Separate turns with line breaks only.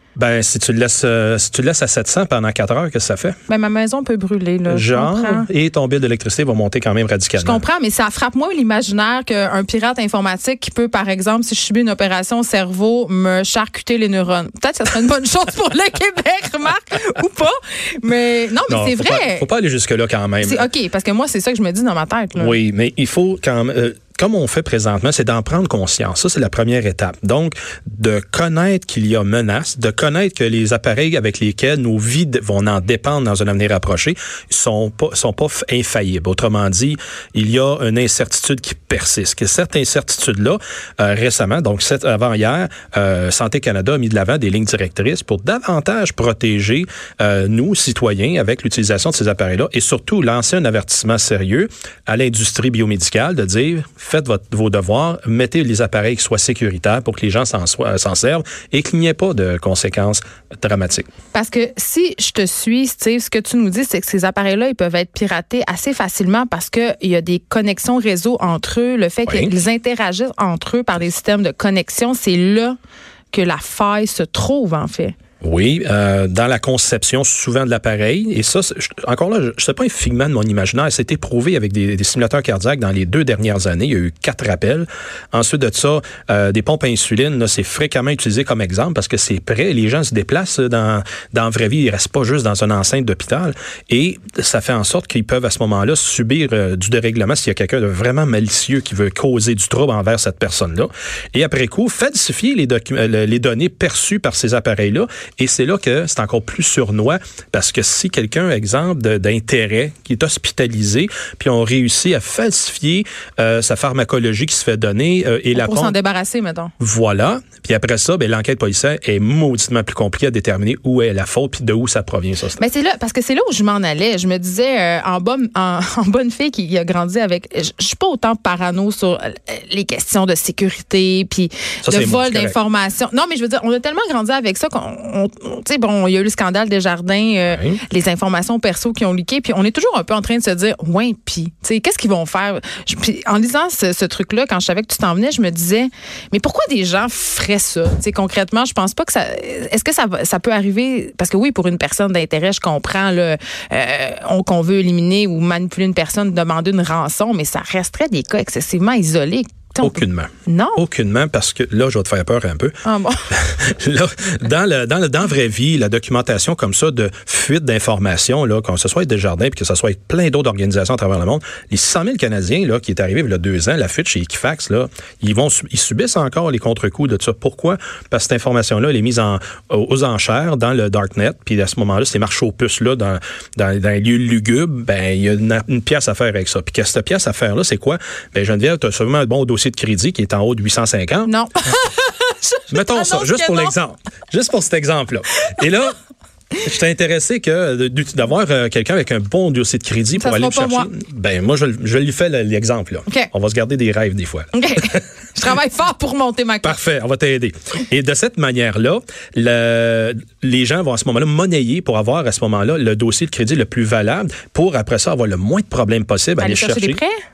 Ben, si tu le laisses, euh, si tu le laisses à 700 pendant 4 heures, qu'est-ce que ça fait?
Ben, ma maison peut brûler. Là. Je
Genre, et ton bill d'électricité va monter quand même
Je
radicalement.
comprends, mais ça frappe moins l'imaginaire qu'un pirate informatique qui peut, par exemple, si je subis une opération au cerveau, me charcuter les neurones. Peut-être que ça serait une bonne chose pour le Québec, remarque, ou pas. Mais non, mais c'est vrai.
Pas, faut pas aller jusque-là quand même.
OK, parce que moi, c'est ça que je me dis dans ma tête. Là.
Oui, mais il faut quand même. euh, comme on fait présentement, c'est d'en prendre conscience. Ça, c'est la première étape. Donc, de connaître qu'il y a menace, de connaître que les appareils avec lesquels nos vies vont en dépendre dans un avenir approché sont pas sont pas infaillibles. Autrement dit, il y a une incertitude qui persiste. Que cette incertitude-là, euh, récemment, donc cette, avant hier, euh, Santé Canada a mis de l'avant des lignes directrices pour davantage protéger euh, nous, citoyens, avec l'utilisation de ces appareils-là et surtout lancer un avertissement sérieux à l'industrie biomédicale de dire faites votre, vos devoirs, mettez les appareils qui soient sécuritaires pour que les gens s'en servent et qu'il n'y ait pas de conséquences dramatiques.
Parce que si je te suis, Steve, ce que tu nous dis, c'est que ces appareils-là, ils peuvent être piratés assez facilement parce qu'il y a des connexions réseau entre eux, le fait
Oui.
qu'ils interagissent entre eux par des systèmes de connexion, c'est là que la faille se trouve, en fait.
Oui, euh, dans la conception souvent de l'appareil. Et ça, encore là, je ne sais pas un figment de mon imaginaire. C'était prouvé avec des, simulateurs cardiaques dans les deux dernières années. Il y a eu quatre rappels. Ensuite de ça, euh, des pompes à insuline, c'est fréquemment utilisé comme exemple parce que c'est prêt. Les gens se déplacent dans, dans la vraie vie. Ils restent pas juste dans une enceinte d'hôpital. Et ça fait en sorte qu'ils peuvent à ce moment-là subir euh, du dérèglement s'il y a quelqu'un de vraiment malicieux qui veut causer du trouble envers cette personne-là. Et après coup, falsifier les, euh, le- les données perçues par ces appareils-là Et c'est là que c'est encore plus surnois parce que si quelqu'un, exemple, d'intérêt, qui est hospitalisé, puis on réussit à falsifier euh, sa pharmacologie qui se fait donner euh, et la
Pour s'en débarrasser, mettons.
Voilà. Puis après ça, ben, l'enquête policière est mauditement plus compliquée à déterminer où est la faute puis de où ça provient, ça.
Mais c'est là, parce que c'est là où je m'en allais. Je me disais, euh, en, bonne, en, bonne fille qui a grandi avec. Je, je suis pas autant parano sur les questions de sécurité puis de vol d'informations. Non, mais je veux dire, on a tellement grandi avec ça qu'on. Tu sais, bon, il y a eu le scandale des jardins, les informations perso qui ont leaké, puis on est toujours un peu en train de se dire, ouais, puis, tu sais, qu'est-ce qu'ils vont faire? en lisant ce, ce truc-là, quand je savais que tu t'en venais, je me disais, mais pourquoi des gens feraient ça? sais, concrètement, je pense pas que ça. Est-ce que ça, ça peut arriver? Parce que oui, pour une personne d'intérêt, je comprends là, euh, qu'on veut éliminer ou manipuler une personne, demander une rançon, mais ça resterait des cas excessivement isolés.
Aucunement.
Non.
Aucunement, parce que là, je vais te faire peur un peu.
Ah bon.
là, dans, le, dans, le, dans la vraie vie, la documentation comme ça de fuite d'informations, là, que ce soit des jardins puis que ce soit plein d'autres organisations à travers le monde, les 600 000 Canadiens là, qui est arrivé il y a deux ans, la fuite chez Equifax, là, ils, vont, ils subissent encore les contre-coups de ça. Pourquoi? Parce que cette information-là, elle est mise en, aux enchères dans le Darknet, puis à ce moment-là, ces marchés aux puces là, dans, dans, dans les lieux lugubres, ben, il y a une, pièce à faire avec ça. Puis cette pièce à faire là, c'est quoi? Ben, Geneviève, tu as sûrement un bon dossier de crédit qui est en haut de 850.
Non.
Mettons ça, juste pour l'exemple. Juste pour cet exemple-là. Et là, je t'ai intéressé que d'avoir euh, quelqu'un avec un bon dossier de crédit pour aller chercher. Moi. Ben moi je, je lui fais l'exemple là. On va se garder des rêves des fois.
je travaille fort pour monter ma
Parfait, on va t'aider. Et de cette manière-là, les gens vont à ce moment-là monnayer pour avoir à ce moment-là le dossier de crédit le plus valable pour après ça avoir le moins de problèmes possible
à aller, chercher, des prêts?